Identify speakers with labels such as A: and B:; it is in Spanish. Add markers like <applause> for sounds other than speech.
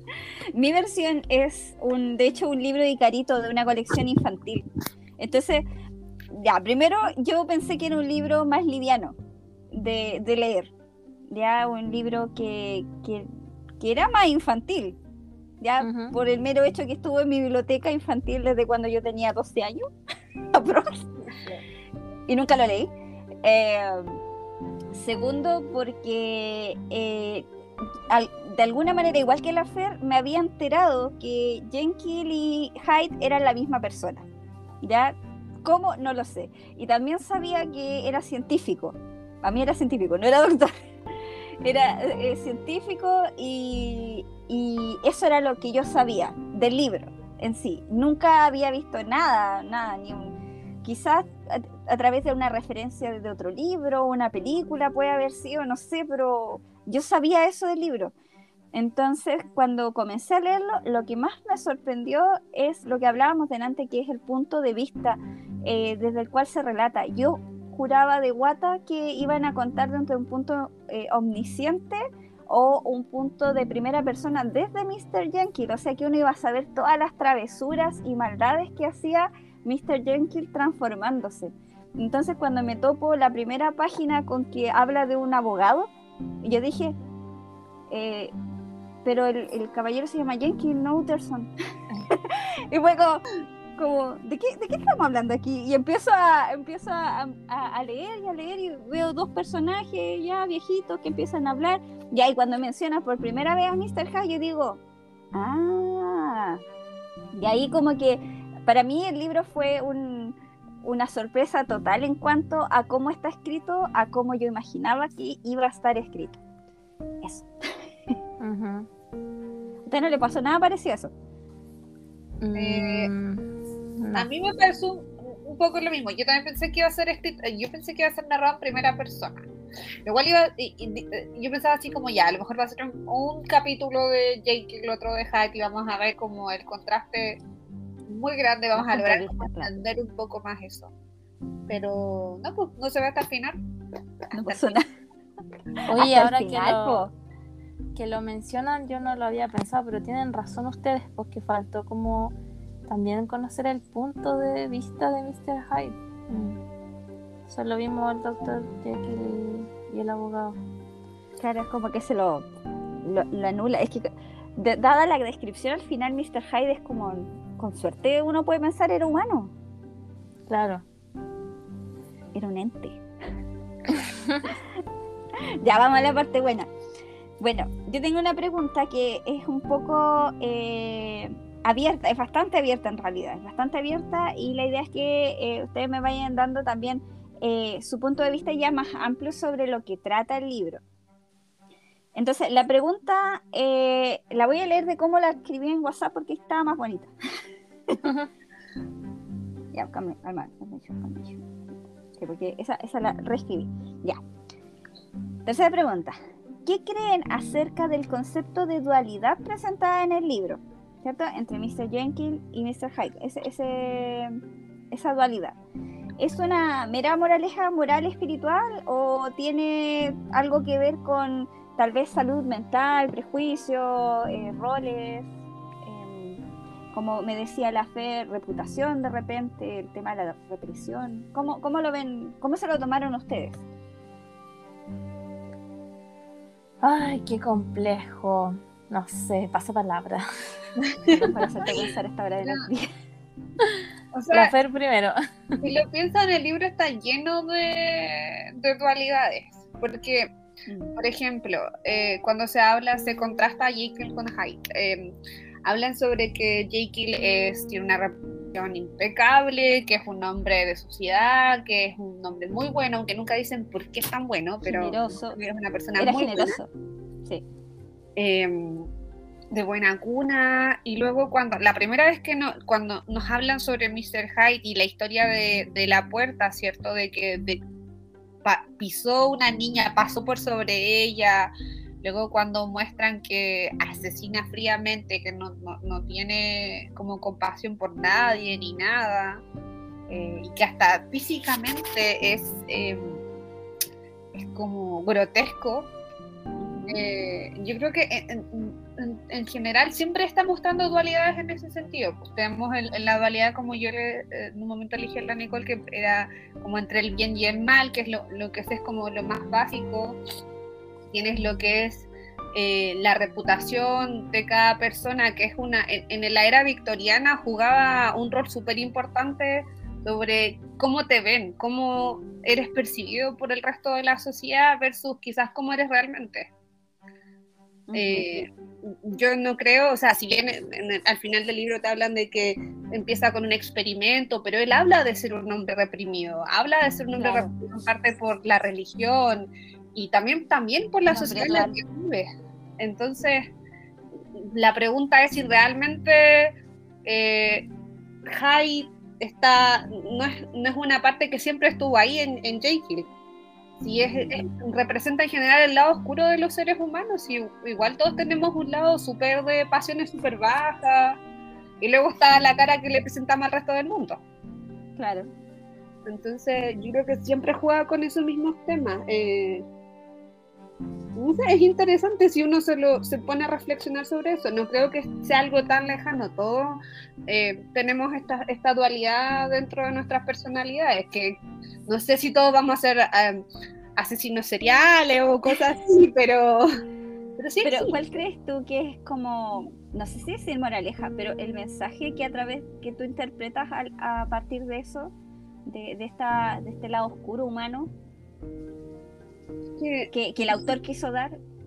A: <laughs> mi versión es un, de hecho, un libro de Carito de una colección infantil. Entonces, ya, primero yo pensé que era un libro más liviano de, de leer ya un libro que, que, era más infantil, ya por el mero hecho que estuvo en mi biblioteca infantil desde cuando yo tenía 12 años, <laughs> y nunca lo leí. Eh, segundo, porque eh, de alguna manera, igual que la Fer, me había enterado que Jenkins y Hyde eran la misma persona. ¿Ya? ¿Cómo? No lo sé. Y también sabía que era científico. A mí era científico, no era doctor era eh, científico y, eso era lo que yo sabía del libro en sí. Nunca había visto nada, nada, ni un, quizás a, través de una referencia de otro libro, una película puede haber sido, no sé, pero yo sabía eso del libro. Entonces, cuando comencé a leerlo, lo que más me sorprendió es lo que hablábamos delante, que es el punto de vista eh, desde el cual se relata. Yo juraba de guata que iban a contar desde un punto eh, omnisciente o un punto de primera persona desde Mr. Jenkins, o sea que uno iba a saber todas las travesuras y maldades que hacía Mr. Jenkins transformándose. Entonces cuando me topo la primera página con que habla de un abogado, yo dije, eh, pero el, caballero se llama Jenkins, no Utterson. <laughs> y fue como, como, ¿de qué, ¿de qué estamos hablando aquí? Y empiezo a, empiezo a, a, leer y a leer y veo dos personajes ya viejitos que empiezan a hablar. Y ahí cuando mencionas por primera vez a Mr. Hyde, yo digo, ah, y ahí como que para mí el libro fue un, una sorpresa total en cuanto a cómo está escrito, a cómo yo imaginaba que iba a estar escrito. Eso. ¿A usted no le pasó nada parecido a eso?
B: Eh, A mí me pareció un, poco lo mismo. Yo también pensé que iba a ser escrito, yo pensé que iba a ser narrado en primera persona. Igual iba, yo pensaba así como ya, a lo mejor va a ser un, capítulo de Jake y el otro de Hyde y vamos a ver como el contraste muy grande, vamos a lograr entender un poco más eso. Pero no, pues no se ve hasta el final.
A: No pasó nada. <laughs>
C: Oye, ahora que lo, que lo mencionan, yo no lo había pensado, pero tienen razón ustedes, porque faltó como también conocer el punto de vista de Mr. Hyde. Mm. Solo vimos al doctor Jekyll y el abogado.
A: Claro, es como que se lo, lo, anula. Es que, dada la descripción, al final Mr. Hyde es como, con suerte uno puede pensar, era humano.
C: Claro.
A: Era un ente. <laughs> ya vamos a la parte buena. Bueno, yo tengo una pregunta que es un poco... Eh, abierta, es bastante abierta en realidad, es bastante abierta y la idea es que eh, ustedes me vayan dando también eh, su punto de vista ya más amplio sobre lo que trata el libro. Entonces, la pregunta eh, la voy a leer de cómo la escribí en WhatsApp porque está más bonita. <laughs> ya, cambio, sí, porque esa, esa la reescribí. Ya. Tercera pregunta. ¿Qué creen acerca del concepto de dualidad presentada en el libro? ¿Cierto? Entre Mr. Jenkins y Mr. Hyde. Ese, esa dualidad. ¿Es una mera moraleja moral espiritual o tiene algo que ver con tal vez salud mental, prejuicios, eh, roles? Em, como me decía la fe, reputación de repente, el tema de la represión. ¿Cómo, ¿Cómo lo ven? ¿Cómo se lo tomaron ustedes?
C: Ay, qué complejo. No sé, paso palabra. <laughs>
A: para hacerte pensar esta hora de la vida.
C: O sea, la Fer primero.
B: Si lo piensan, el libro está lleno de, dualidades. Porque, mm. por ejemplo, eh, cuando se habla, se contrasta a Jekyll con Hyde. Eh, hablan sobre que Jekyll es, tiene una impecable, que es un hombre de sociedad, que es un hombre muy bueno, aunque nunca dicen por qué es tan bueno, pero
A: generoso.
B: es una persona muy generoso. Sí. Em, de buena cuna y luego cuando la primera vez que no, cuando nos hablan sobre Mr. Hyde y la historia de, la puerta, ¿cierto? De que pisó una niña, pasó por sobre ella, Luego cuando muestran que asesina fríamente, que no, tiene como compasión por nadie ni nada, eh, y que hasta físicamente es, em, es como grotesco, eh, yo creo que en, general siempre está mostrando dualidades en ese sentido. Pues tenemos en la dualidad como yo le, en un momento elegí a la Nicole, que era como entre el bien y el mal, que es lo, lo que es como lo más básico tienes lo que es eh, la reputación de cada persona, que es una, en, la era victoriana jugaba un rol súper importante sobre cómo te ven, cómo eres percibido por el resto de la sociedad versus quizás cómo eres realmente. Eh, yo no creo, o sea, si bien al final del libro te hablan de que empieza con un experimento, pero él habla de ser un hombre reprimido, habla de ser un hombre reprimido en parte por la religión, y también, también por la sociedad en la que vive. Entonces, la pregunta es si realmente eh, está, no es, no es, una parte que siempre estuvo ahí en, en Jekyll. Si es, representa en general el lado oscuro de los seres humanos, y igual todos tenemos un lado súper de pasiones súper bajas, y luego está la cara que le presentamos al resto del mundo.
A: Claro.
B: Entonces, yo creo que siempre juega con esos mismos temas. Eh, es interesante si uno se, lo, se pone a reflexionar sobre eso. No creo que sea algo tan lejano. Todos eh, tenemos esta, esta, dualidad dentro de nuestras personalidades, que no sé si todos vamos a ser eh, asesinos seriales o cosas así, <laughs> pero...
A: Pero, sí, pero ¿cuál crees tú que es como, no sé si es moraleja, pero el mensaje que a través, que tú interpretas a, partir de eso, de, de, esta, de este lado oscuro humano, que, el autor quiso dar